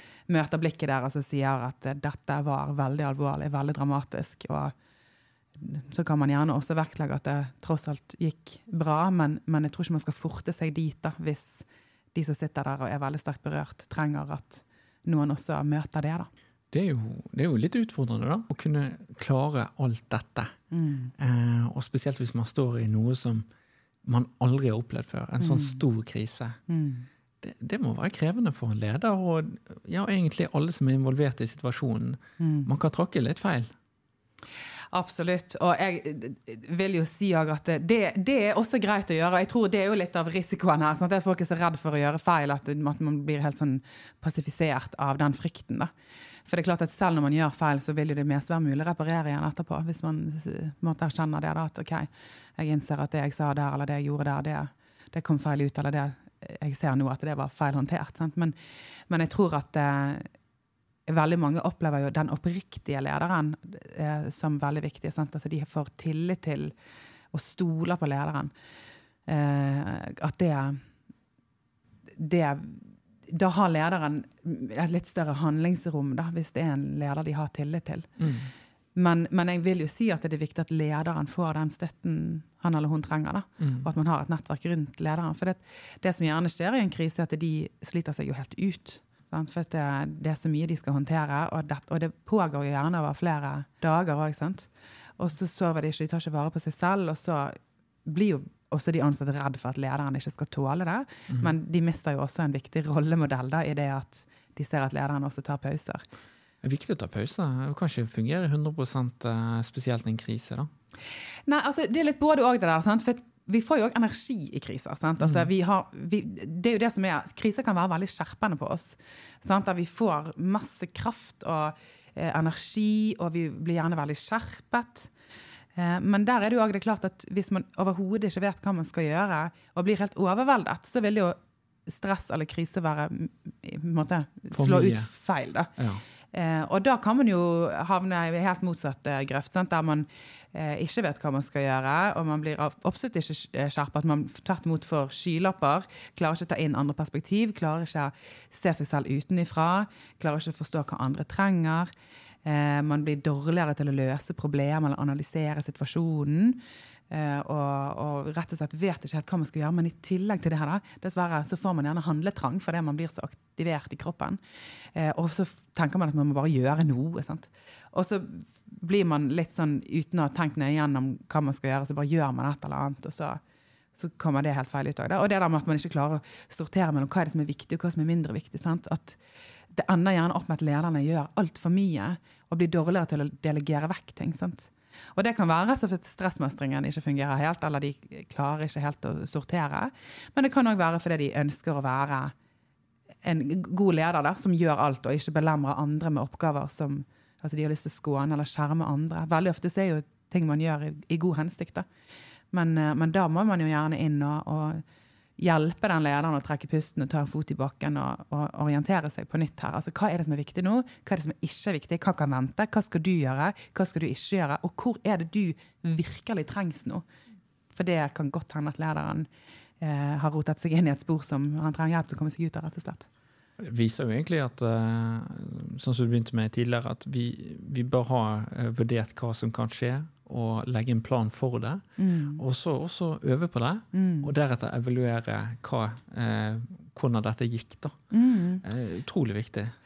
møter blikket deres og sier at eh, dette var veldig alvorlig, veldig dramatisk. og så kan man gjerne også vektlegge at det tross alt gikk bra, men, men jeg tror ikke man skal forte seg dit da, hvis de som sitter der og er veldig sterkt berørt, trenger at noen også møter det. da. Det er, jo, det er jo litt utfordrende da, å kunne klare alt dette. Eh, og spesielt hvis man står i noe som man aldri har opplevd før. En sånn stor krise. Mm. Det, det må være krevende for en leder, og ja, egentlig alle som er involvert i situasjonen. Mm. Man kan tråkke litt feil. Absolutt. Og jeg vil jo si at det, det, er også greit å gjøre. Jeg tror det er jo litt av risikoen her. sånn at Folk er så redd for å gjøre feil at, man blir helt sånn passifisert av den frykten. da. For det er klart at selv når man gjør feil, så vil det mest være mulig å reparere igjen etterpå. Hvis man måtte erkjenne det, da, at OK, jeg innser at det jeg sa der, eller det jeg gjorde der, det, det kom feil ut, eller det jeg ser nå at det var feil håndtert. Men, men, jeg tror at eh, veldig mange opplever jo den oppriktige lederen eh, som veldig viktig. Sant? Altså de får tillit til og stoler på lederen. Eh, at det, det Da har lederen et litt større handlingsrom, da, hvis det er en leder de har tillit til. Mm. Men, men, jeg vil jo si at det er viktig at lederen får den støtten han eller hun trenger. da, Mm. Og at man har et nettverk rundt lederen. For det, det som gjerne skjer i en krise, er at de sliter seg jo helt ut. Sant? For det, det, er så mye de skal håndtere, og det, og det pågår jo gjerne over flere dager òg. Og så sover de ikke, de tar ikke vare på seg selv, og så blir jo også de ansatte redd for at lederen ikke skal tåle det. Mm. Men de mister jo også en viktig rollemodell da, i det at de ser at lederen også tar pauser. Det er viktig å ta pauser. Det kan ikke fungere 100% spesielt i en krise. da. Nei, altså Det er litt både og det der. Sant? For vi får jo òg energi i kriser. Sant? Altså, Mm. vi har, vi, det er jo det som er, Kriser kan være veldig skjerpende på oss. Sant? Der vi får masse kraft og eh, energi, og vi blir gjerne veldig skjerpet. Eh, men der er det jo også det klart at hvis man overhodet ikke vet hva man skal gjøre, og blir helt overveldet, så vil jo stress eller krise være i en måte, slå ut feil. da. Ja. Eh, og da kan man jo havne i helt motsatt eh, grøft, sant? der man eh, ikke vet hva man skal gjøre, og man blir absolutt ikke skjerpet. Man tvert imot får skylapper, klarer ikke å ta inn andre perspektiv, klarer ikke å se seg selv utenifra, klarer ikke å forstå hva andre trenger. Eh, man blir dårligere til å løse problemer eller analysere situasjonen. Eh, og, og rett og slett vet ikke helt hva man skal gjøre. Men i tillegg til det her, da, dessverre, så får man gjerne handletrang fordi man blir så aktivert i kroppen. Eh, og så tenker man at man må bare gjøre noe. Sant? Og så blir man litt sånn uten å ha tenkt nøye gjennom hva man skal gjøre, så bare gjør man et eller annet. og så så kommer det helt feil ut av det. Og det der med at man ikke klarer å sortere mellom hva er det som er viktig og hva som er mindre viktig. Sant? At det ender gjerne opp med at lederne gjør altfor mye og blir dårligere til å delegere vekk ting. Sant? Og det kan være at stressmestringen ikke fungerer helt, eller de klarer ikke helt å sortere. Men det kan òg være fordi de ønsker å være en god leder der, som gjør alt, og ikke belemrer andre med oppgaver som altså de har lyst til å skåne eller skjerme andre. Veldig ofte så er jo ting man gjør i, i god hensikt. Da. Men, eh, men da må man jo gjerne inn og, og hjelpe den lederen å trekke pusten og ta en fot i bakken og, og orientere seg på nytt her. Altså, hva er det som er viktig nå? Hva er det som er ikke viktig? Hva kan vente? Hva skal du gjøre? Hva skal du ikke gjøre? Og hvor er det du virkelig trengs nå? For det kan godt hende at lederen eh, har rotet seg inn i et spor som han trenger hjelp til å komme seg ut av, rett og slett. Det viser jo egentlig at, eh, sånn som du begynte med tidligere, at vi, vi bør ha eh, vurdert hva som kan skje, og legge en plan for det. Og så også øve på det, Mm. og deretter evaluere hva, eh, hvordan dette gikk. da. Mm. Eh, utrolig viktig.